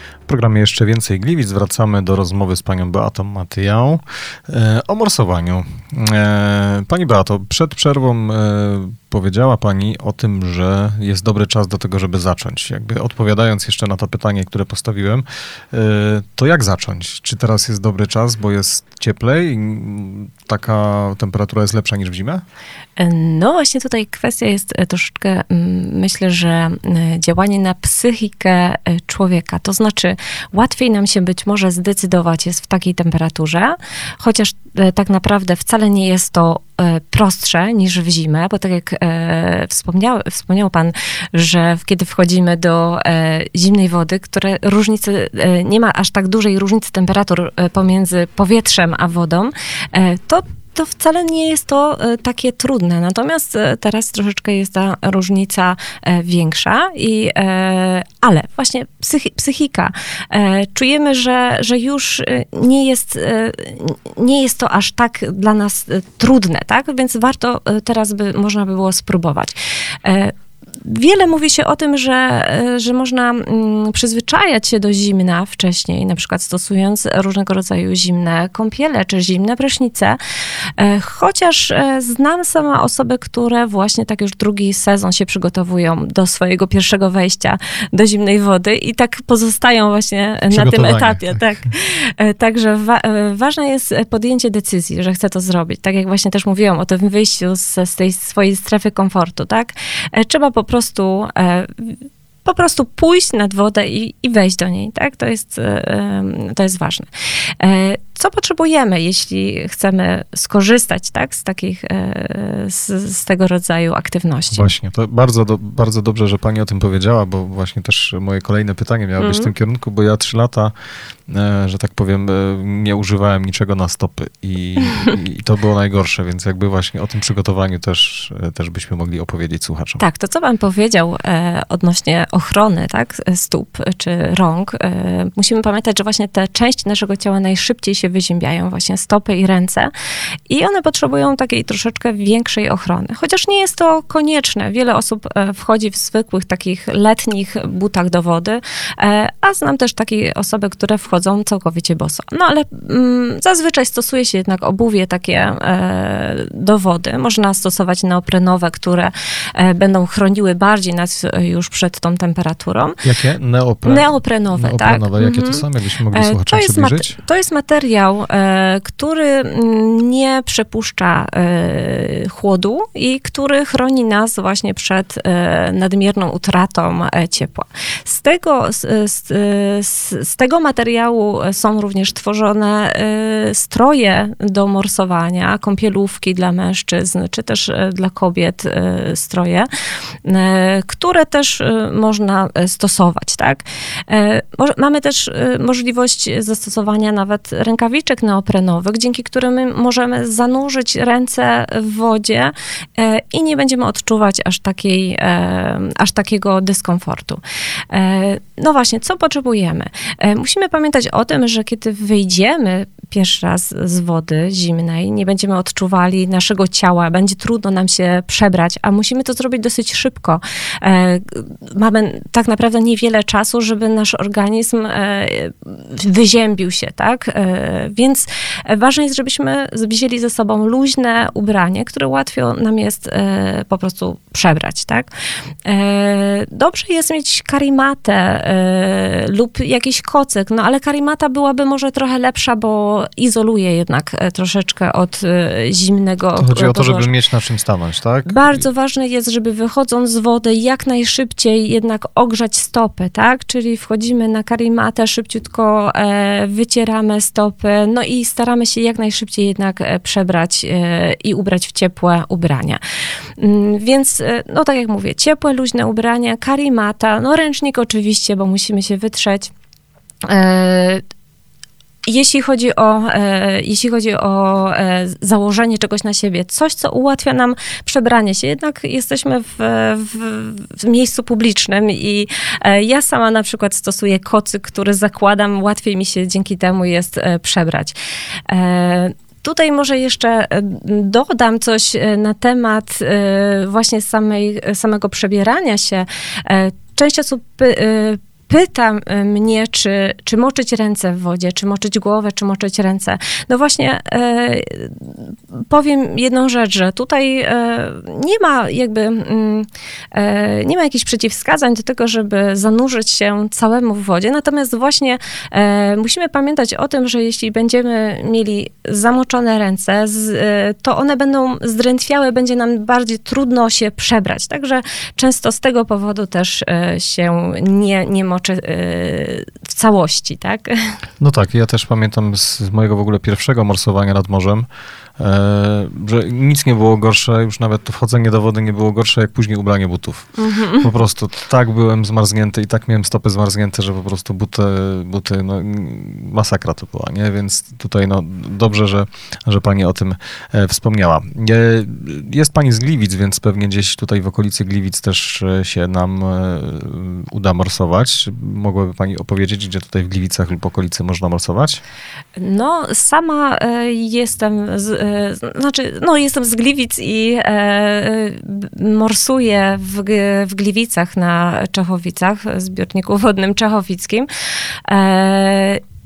W programie jeszcze więcej Gliwic wracamy do rozmowy z panią Beatą Matyją e, o morsowaniu. E, pani Beato, przed przerwą e, powiedziała pani o tym, że jest dobry czas do tego, żeby zacząć. Jakby odpowiadając jeszcze na to pytanie, które postawiłem, e, to jak zacząć? Czy teraz jest dobry czas, bo jest cieplej, taka temperatura jest lepsza niż w zimę? No właśnie tutaj kwestia jest e, troszeczkę, myślę, że e, działanie na psychikę e, człowieka. To znaczy łatwiej nam się być może zdecydować jest w takiej temperaturze, chociaż tak naprawdę wcale nie jest to prostsze niż w zimę, bo tak jak e, wspomniał, wspomniał pan, że kiedy wchodzimy do e, zimnej wody, które różnicy, e, nie ma aż tak dużej różnicy temperatur pomiędzy powietrzem a wodą, to to wcale nie jest to e, takie trudne. Natomiast e, teraz troszeczkę jest ta różnica e, większa, i, ale właśnie psychi, psychika. Czujemy, że, że już nie jest, nie jest to aż tak dla nas trudne, tak? Więc warto teraz by można by było spróbować. Wiele mówi się o tym, że, e, że można mm, przyzwyczajać się do zimna wcześniej, na przykład stosując różnego rodzaju zimne kąpiele czy zimne prysznice. E, chociaż e, znam sama osoby, które właśnie tak już drugi sezon się przygotowują do swojego pierwszego wejścia do zimnej wody i tak pozostają właśnie na tym etapie. Tak. E, Także wa- ważne jest podjęcie decyzji, że chcę to zrobić. Tak jak właśnie też mówiłam o tym wyjściu z, z tej swojej strefy komfortu, tak? Trzeba po prostu e, po prostu pójść nad wodę i, i wejść do niej, tak? To jest, e, to jest ważne. E, Co potrzebujemy, jeśli chcemy skorzystać, tak? Z takich, z, z tego rodzaju aktywności? Właśnie, to bardzo, do, bardzo dobrze, że pani o tym powiedziała, bo właśnie też moje kolejne pytanie miało być w Mhm. tym kierunku, bo ja trzy lata, że tak powiem, e, nie używałem niczego na stopy i, i to było najgorsze, więc jakby właśnie o tym przygotowaniu też, e, też byśmy mogli opowiedzieć słuchaczom. Tak, to co pan powiedział e, odnośnie ochrony, tak, stóp czy rąk, e, musimy pamiętać, że właśnie te części naszego ciała najszybciej się wyziębiają, właśnie stopy i ręce i one potrzebują takiej troszeczkę większej ochrony. Chociaż nie jest to konieczne. Wiele osób e, wchodzi w zwykłych takich letnich butach do wody, e, a znam też takie osoby, które wchodzą całkowicie boso. No ale mm, zazwyczaj stosuje się jednak obuwie takie e, do wody. Można stosować neoprenowe, które e, będą chroniły bardziej nas e, już przed tą temperaturą. Jakie? Neopre... Neoprenowe, tak? Neoprenowe. Jakie to Mhm. są? Jakbyśmy mogli E, słuchaczom To jest, przybliżyć? to jest materiał, e, który mm, nie przepuszcza e, chłodu i który chroni nas właśnie przed nadmierną utratą ciepła. Z tego, z, z, z tego materiału są również tworzone e, stroje do morsowania, kąpielówki dla mężczyzn, czy też e, dla kobiet e, stroje, e, które też e, można e, stosować, tak? E, Mamy też e, możliwość zastosowania nawet rękawiczek neoprenowych, dzięki którym my możemy zanurzyć ręce w wodzie e, i nie będziemy odczuwać aż, takiej, e, aż takiego dyskomfortu. E, No właśnie, co potrzebujemy? E, Musimy pamiętać o tym, że kiedy wyjdziemy pierwszy raz z wody zimnej, nie będziemy odczuwali naszego ciała, będzie trudno nam się przebrać, a musimy to zrobić dosyć szybko. E, Mamy tak naprawdę niewiele czasu, żeby nasz organizm e, wyziębił się, tak? E, Więc ważne jest, żebyśmy wzięli ze sobą luźne ubranie, które łatwo nam jest e, po prostu przebrać, tak? E, Dobrze jest mieć karimatę e, lub jakiś kocyk, no ale karimata byłaby może trochę lepsza, bo izoluje jednak e, troszeczkę od e, zimnego To chodzi o to, żeby mieć na czym stanąć, tak? Bardzo ważne jest, żeby wychodząc z wody jak najszybciej jednak ogrzać stopy, tak? Czyli wchodzimy na karimatę, szybciutko e, wycieramy stopy, no i staramy się jak najszybciej jednak przebrać i ubrać w ciepłe ubrania. Mm, Więc, no tak jak mówię, ciepłe, luźne ubrania, karimata, no ręcznik oczywiście, bo musimy się wytrzeć. E, jeśli chodzi o, e, jeśli chodzi o e, założenie czegoś na siebie, coś, co ułatwia nam przebranie się, jednak jesteśmy w, w, w miejscu publicznym i e, ja sama na przykład stosuję kocyk, który zakładam, łatwiej mi się dzięki temu jest e, przebrać. E, Tutaj może jeszcze dodam coś na temat właśnie samej, samego przebierania się. Część osób py, pyta e, mnie, czy, czy moczyć ręce w wodzie, czy moczyć głowę, czy moczyć ręce. No właśnie, e, powiem jedną rzecz, że tutaj e, nie ma jakby, e, nie ma jakichś przeciwwskazań do tego, żeby zanurzyć się całemu w wodzie, natomiast właśnie musimy pamiętać o tym, że jeśli będziemy mieli zamoczone ręce, z, to one będą zdrętwiałe, będzie nam bardziej trudno się przebrać. Także często z tego powodu też się nie, nie moczy e, w całości, tak? No tak, ja też pamiętam z z mojego w ogóle pierwszego morsowania nad morzem, że nic nie było gorsze, już nawet to wchodzenie do wody nie było gorsze, jak później ubranie butów. Mhm. Po prostu tak byłem zmarznięty i tak miałem stopy zmarznięte, że po prostu buty, buty no, masakra to była, nie? Więc tutaj no, dobrze, że, że pani o tym e, wspomniała. E, jest pani z Gliwic, więc pewnie gdzieś tutaj w okolicy Gliwic też e, się nam e, uda morsować. Mogłaby pani opowiedzieć, gdzie tutaj w Gliwicach lub okolicy można morsować? No, sama e, jestem z, znaczy, no jestem z Gliwic i morsuję w, w Gliwicach na Czechowicach, zbiorniku wodnym czechowickim